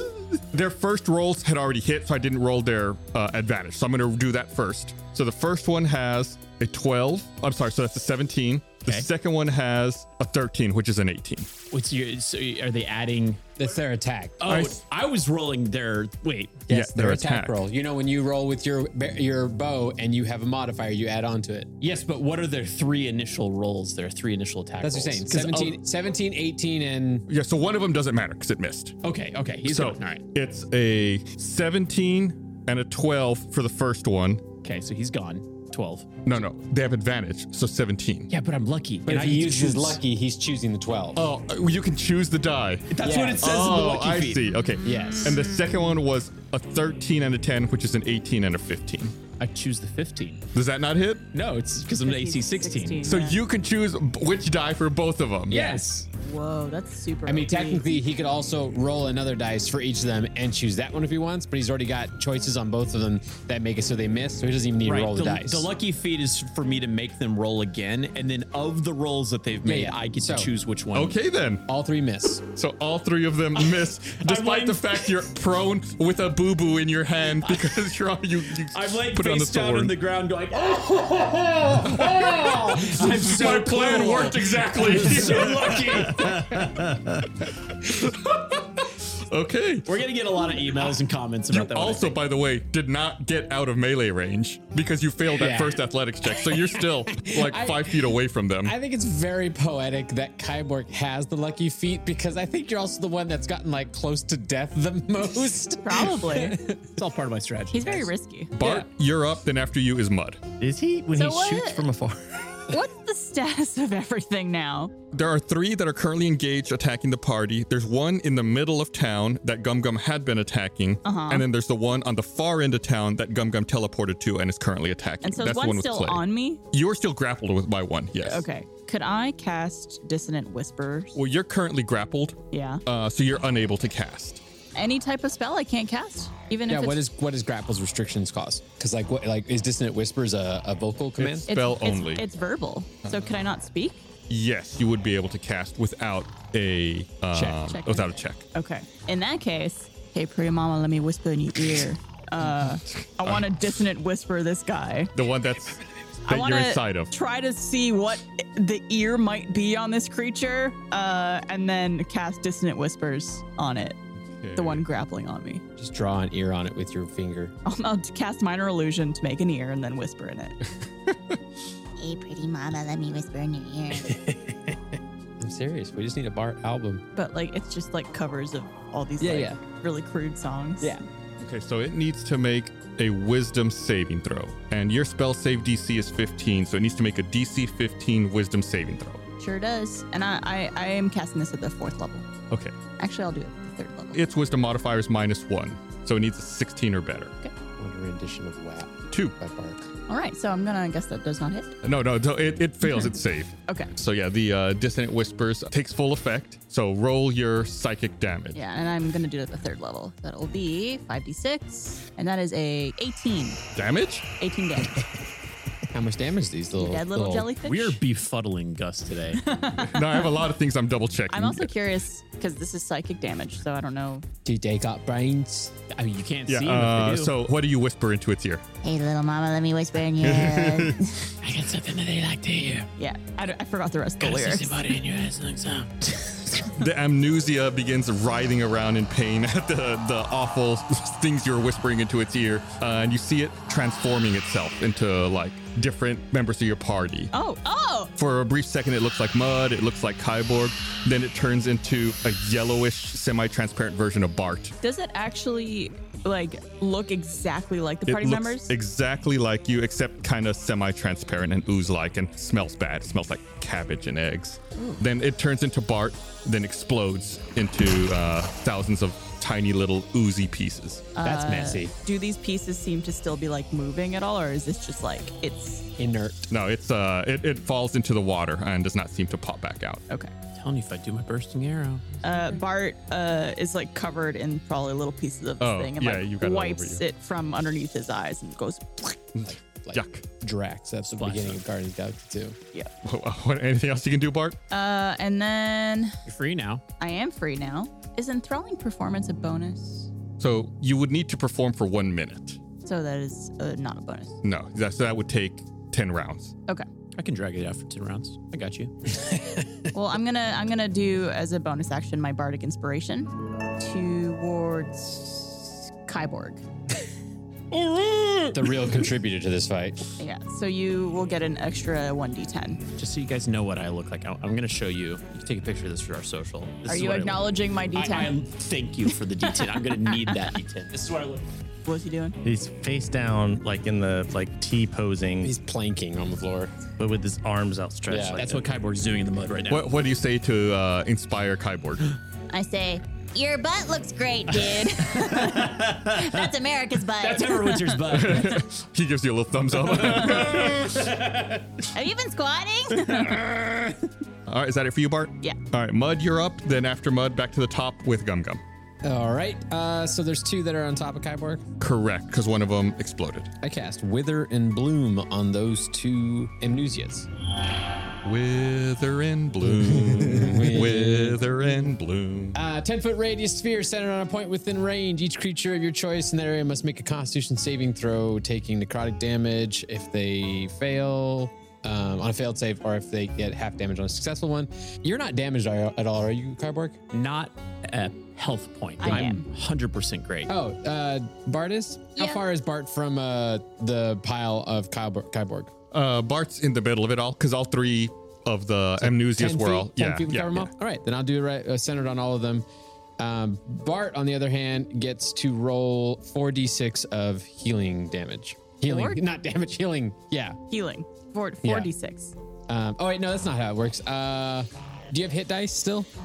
their first rolls had already hit, so I didn't roll their uh, advantage. So I'm going to do that first. So the first one has a 12. I'm sorry, so that's a 17. The second one has a 13, which is an 18. What's your? So are they adding? That's their attack. Oh, I was rolling their. Wait. Yes, Yeah, their their attack, attack. roll. You know when you roll with your ba- your bow and you have a modifier, you add on to it. Yes, but what are their three initial rolls? Their three initial attack. That's what rolls? you're saying. 'Cause, 17, 17, 18, and Yeah, so one of them doesn't matter because it missed. oh, okay. Okay. He's so good. all right. it's a 17 and a 12 for the first one. Okay, so he's gone. Twelve. No, no, they have advantage, so 17. Yeah, but I'm lucky. but if and I he get to uses choose. lucky, he's choosing the twelve. Oh, uh, you can choose the die. That's Yeah. what it says in the Oh, lucky I feed. see. Okay. Yes. And the second one was a 13 and a 10, which is an 18 and a 15. I choose the 15. Does that not hit? No, it's because I'm an AC 16. So yeah. you can choose b- which die for both of them. Yes. Whoa, that's super. I mean, OP. technically, he could also roll another dice for each of them and choose that one if he wants, but he's already got choices on both of them that make it so they miss, so he doesn't even need to roll the, the, dice. the lucky feat is for me to make them roll again, and then of the rolls that they've made, yeah. I get So- to choose which one. Okay, then. All three miss. So all three of them miss, despite lying- the fact you're prone with a boo boo in your hand because you're on you. you I'm like put it on the face down on thorn. the ground, going, "Oh, I'm so My plan cool. worked exactly. so lucky." okay. We're gonna get a lot of emails and comments about that. one, I Also, by the way, did not get out of melee range because you failed that Yeah. first athletics check, so you're still like five feet away from them. I think it's very poetic that Kyborg has the lucky feet because I think you're also the one that's gotten like close to death the most. probably think. it's all part of my strategy. he's very guys. risky. Bart, you're up. Then after you is Mud. Is he when So he what- shoots from afar? What's the status of everything now? There are three that are currently engaged attacking the party. There's one in the middle of town that Gum Gum had been attacking, Uh-huh. and then there's the one on the far end of town that Gum Gum teleported to and is currently attacking. And so That's is the one one with still Clay. on me? You're still grappled with by one. Yes. Okay. Could I cast Dissonant Whispers? Well, you're currently grappled, Yeah. uh, so you're unable to cast. Any type of spell I can't cast, even Yeah, if it's, what is what is grapples restrictions cause? Because like what like is dissonant whispers a, a vocal command? It's- it's- spell it's- only. Uh-huh. It's verbal. So could I not speak? Yes, you would be able to cast without a um, Check. Check. without a check. Okay. In that case, hey, pretty mama, let me whisper in your ear. Uh, I want to dissonant whisper this guy. The one that's I that want you're inside to of. try to see what the ear might be on this creature, uh, and then cast dissonant whispers on it. The one grappling on me. Just draw an ear on it with your finger. I'll, I'll cast minor illusion to make an ear and then whisper in it. Hey, pretty mama, let me whisper in your ear. I'm serious. We just need a bar album. But like, it's just like covers of all these Yeah, like, yeah. really crude songs. Yeah. Okay, so it needs to make a wisdom saving throw. And your spell save DC is 15, so it needs to make a DC 15 wisdom saving throw. Sure does. And I, I, I am casting this at the fourth level. Okay. Actually, I'll do it at the third level. Its wisdom modifier is minus one, so it needs a 16 or better. What a rendition of WAP Two. by Bark. All right, so I'm gonna guess that does not hit. No, no, no, it, it fails its save. Okay. So yeah, the uh, Dissonant Whispers takes full effect, so roll your psychic damage. Yeah, and I'm gonna do it at the third level. That'll be 5d6, and that is a 18. Damage? 18 damage. How much damage these little Dead little Oh, jellyfish. We're befuddling Gus today. no, I have a lot of things I'm double checking. I'm also curious because this is psychic damage, so I don't know. Do they got brains? I mean, you can't yeah, see him if uh, they do. so what do you whisper into its ear? Hey, little mama, let me whisper in your ear. I got something that they like to hear. Yeah, I, don't- I forgot the rest of the lyrics. somebody in your ass like some. The amnesia begins writhing around in pain at the, the awful things you're whispering into its ear, uh, and you see it transforming itself into like different members of your party. Oh, oh! For a brief second, it looks like mud, it looks like Kyborg, then it turns into a yellowish, semi transparent version of Bart. Does it actually like look exactly like the party it looks members? exactly like you, except kind of semi transparent and ooze like and smells bad. It smells like cabbage and eggs. Then it turns into Bart, then explodes into uh, thousands of tiny little oozy pieces. Uh. That's messy. Do these pieces seem to still be like moving at all, or is this just like it's Inert. No, it's uh, it, it falls into the water and does not seem to pop back out. okay? telling you if I do my bursting arrow. Uh, Bart uh, is like covered in probably little pieces of this Oh, thing and yeah, you like got it all over wipes you. it from underneath his eyes and goes. Like Yuck. Drax. That's the Splash beginning zone. of Guardians of the Galaxy 2. Yeah. What, anything else you can do, Bart? Uh, and then You're free now. I am free now. Is enthralling performance a bonus? So you would need to perform for one minute. So that is uh, not a bonus. No, that, so that would take 10 rounds. Okay. I can drag it out for 10 rounds. I got you. Well, I'm gonna I'm gonna do as a bonus action my bardic inspiration towards Kyborg. The real contributor to this fight. Yeah, so you will get an extra 1d10. Just so you guys know what I look like, I- I'm going to show you. You can take a picture of this for our social. This Are is you what I look- acknowledging my I, d10? I thank you for the D10. I'm going to need that D10. This is what I look What's he doing? He's face down, like in the like T posing, He's planking on the floor. but with his arms outstretched. Yeah, like That's that. what Kyborg's doing in the mud right now. What, what do you say to uh, inspire Kyborg? I say, your butt looks great, dude. That's America's butt. That's Ever Winter's butt. he gives you a little thumbs up. Have you been squatting? All right, is that it for you, Bart? Yeah. All right, Mud, you're up. Then after Mud, back to the top with Gum Gum. All right. Uh, so there's two that are on top of Kyborg. Correct, because one of them exploded. I cast Wither and Bloom on those two Amnesias. Wither and bloom, wither and bloom. Uh, 10 foot radius sphere centered on a point within range. Each creature of your choice in that area must make a constitution saving throw, taking necrotic damage if they fail um, on a failed save or if they get half damage on a successful one. You're not damaged are- at all, are you, Carborg? Not a health point. I am 100% great. Oh, uh, Bart is? How Yeah. far is Bart from uh, the pile of Kyborg? Kyborg? Uh, Bart's in the middle of it all, because all three of the amnesias 10 were feet? all. 10 Yeah, feet would yeah, cover 'em yeah. all? All right, then I'll do it right, uh, centered on all of them. Um, Bart, on the other hand, gets to roll 4d6 of healing damage. Healing, Four? not damage, healing. Yeah. Healing. Four, Yeah. 4d6. Um, oh, wait, no, that's not how it works. Uh, do you have hit dice still?